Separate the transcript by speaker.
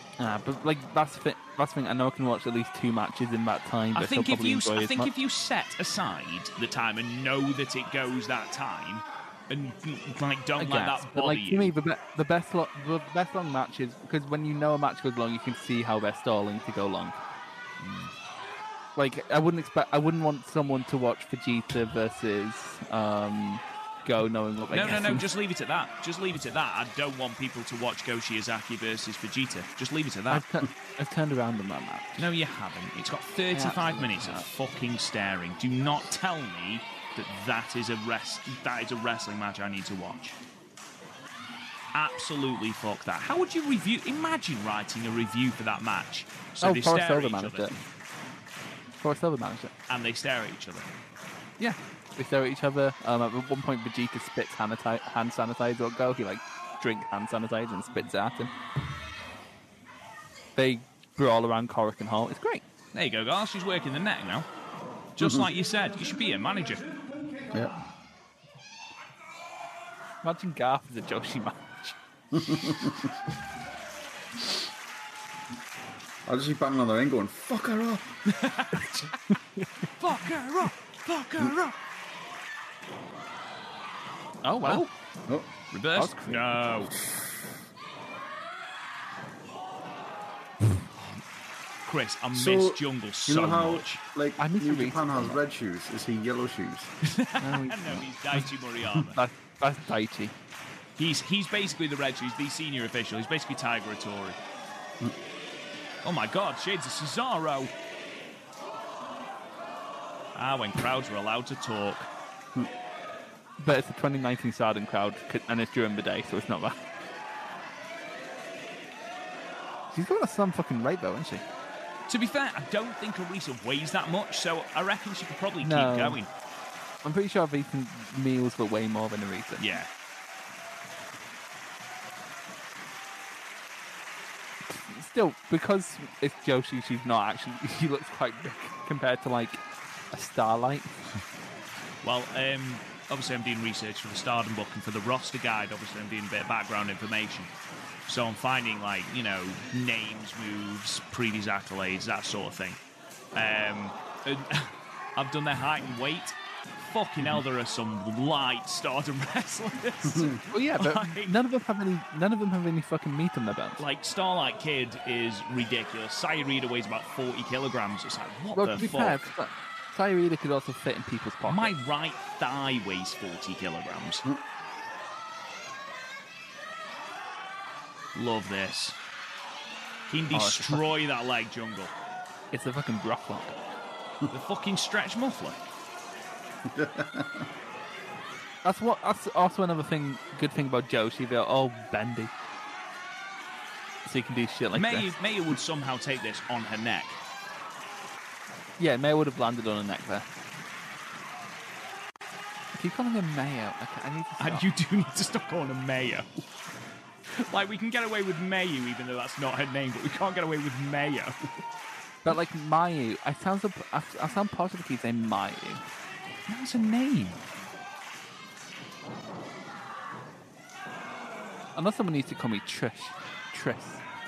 Speaker 1: Uh, but like that's fit. That's the thing. I know I can watch at least two matches in that time. But
Speaker 2: I think
Speaker 1: still
Speaker 2: if
Speaker 1: probably
Speaker 2: you,
Speaker 1: enjoy
Speaker 2: I
Speaker 1: as
Speaker 2: think
Speaker 1: much.
Speaker 2: if you set aside the time and know that it goes that time, and like don't
Speaker 1: I
Speaker 2: let
Speaker 1: guess.
Speaker 2: that
Speaker 1: but
Speaker 2: bother
Speaker 1: like to
Speaker 2: you.
Speaker 1: me, the, be- the best lo- the best long matches because when you know a match goes long, you can see how they're stalling to go long. Mm. Like I wouldn't expect, I wouldn't want someone to watch Vegeta versus um, Go knowing what they
Speaker 2: no, no,
Speaker 1: get
Speaker 2: no.
Speaker 1: from-
Speaker 2: Just leave it at that. Just leave it at that. I don't want people to watch Goshi Izaki versus Vegeta. Just leave it at that.
Speaker 1: I've, tu- I've turned around on that match.
Speaker 2: No, you haven't. It's got
Speaker 1: I
Speaker 2: 35
Speaker 1: haven't.
Speaker 2: minutes of fucking staring. Do not tell me that that is a rest. That is a wrestling match I need to watch. Absolutely fuck that. How would you review? Imagine writing a review for that match. So
Speaker 1: oh,
Speaker 2: they
Speaker 1: Forrest
Speaker 2: stare at
Speaker 1: Silver
Speaker 2: each
Speaker 1: managed
Speaker 2: other
Speaker 1: it. Forrest Silver managed it.
Speaker 2: and they stare at each other.
Speaker 1: Yeah. They stare at each other. Um, at one point, Vegeta spits hanati- hand sanitizer at Go. He, like, drinks hand sanitizer and spits it at him. They brawl around Korakuen Hall. It's great.
Speaker 2: There you go, guys. She's working the neck now.
Speaker 1: Mm-hmm.
Speaker 2: Just like you said, you should be a manager.
Speaker 3: Yeah.
Speaker 1: Imagine Garth as a Joshi match.
Speaker 3: I'll just be banging on the ring going, fuck her up.
Speaker 2: Fuck her up. Fuck her up.
Speaker 1: Oh, wow.
Speaker 3: Oh,
Speaker 2: Reverse.
Speaker 1: That's
Speaker 2: No. Chris, I
Speaker 3: So,
Speaker 2: miss Jungle so
Speaker 3: you know how,
Speaker 2: much.
Speaker 3: like,
Speaker 1: I need to
Speaker 3: New
Speaker 1: read
Speaker 3: Japan has
Speaker 1: something.
Speaker 3: red shoes? Is he yellow shoes?
Speaker 2: I know he's Daichi Moriyama.
Speaker 1: That's, that's Daichi.
Speaker 2: he's he's basically the red shoes, the senior official. He's basically Tiger Atori. Oh my God, shades of Cesaro. Ah, when crowds were allowed to talk.
Speaker 1: But it's the 2019 Sardin crowd, c- and it's during the day, so it's not that. She's got some fucking rate, though, isn't she?
Speaker 2: To be fair, I don't think Arisa weighs that much, so I reckon she could probably
Speaker 1: No.
Speaker 2: keep going.
Speaker 1: I'm pretty sure I've eaten meals for way more than a reason.
Speaker 2: Yeah.
Speaker 1: Still, because it's Joshi, she's not actually. She looks quite big compared to like a starlight.
Speaker 2: Well, um, obviously, I'm doing research for the Stardom book and for the roster guide. Obviously, I'm doing a bit of background information. So I'm finding, like, you know, names, moves, previous accolades, that sort of thing. Um, and I've done their height and weight. Fucking
Speaker 1: Mm-hmm.
Speaker 2: hell, there are some light Stardom wrestlers.
Speaker 1: Well, yeah, but
Speaker 2: Like-
Speaker 1: none of them have any. None of them have any fucking meat on their belts.
Speaker 2: like, Starlight Kid is ridiculous. Sayurida weighs about 40 kilograms. It's like, what
Speaker 1: well,
Speaker 2: the
Speaker 1: to be
Speaker 2: fuck?
Speaker 1: fair, but Sayurida could also fit in people's pockets.
Speaker 2: My right thigh weighs 40 kilograms.
Speaker 1: Hmm.
Speaker 2: Love this. Can
Speaker 1: Oh, it's a
Speaker 2: destroy that leg jungle.
Speaker 1: It's a fucking Brock lock. Hmm.
Speaker 2: The fucking stretch muffler.
Speaker 1: That's what. That's also another thing. Good thing about Joshi, they're all bendy, so you can do shit like
Speaker 2: Maya,
Speaker 1: this.
Speaker 2: Maya would somehow take this on her neck.
Speaker 1: Yeah, Mayo would have landed on her neck there. I keep calling her Mayo. I, ca- I need to.
Speaker 2: And
Speaker 1: stop.
Speaker 2: you do need to stop calling her Mayo. like, we can get away with Mayu, even though that's not her name, but we can't get away with Mayo.
Speaker 1: But like Mayu, I sound so, I, I sound positive keep saying Mayu.
Speaker 2: That's her name.
Speaker 1: Unless someone needs to call me Trish, Trish,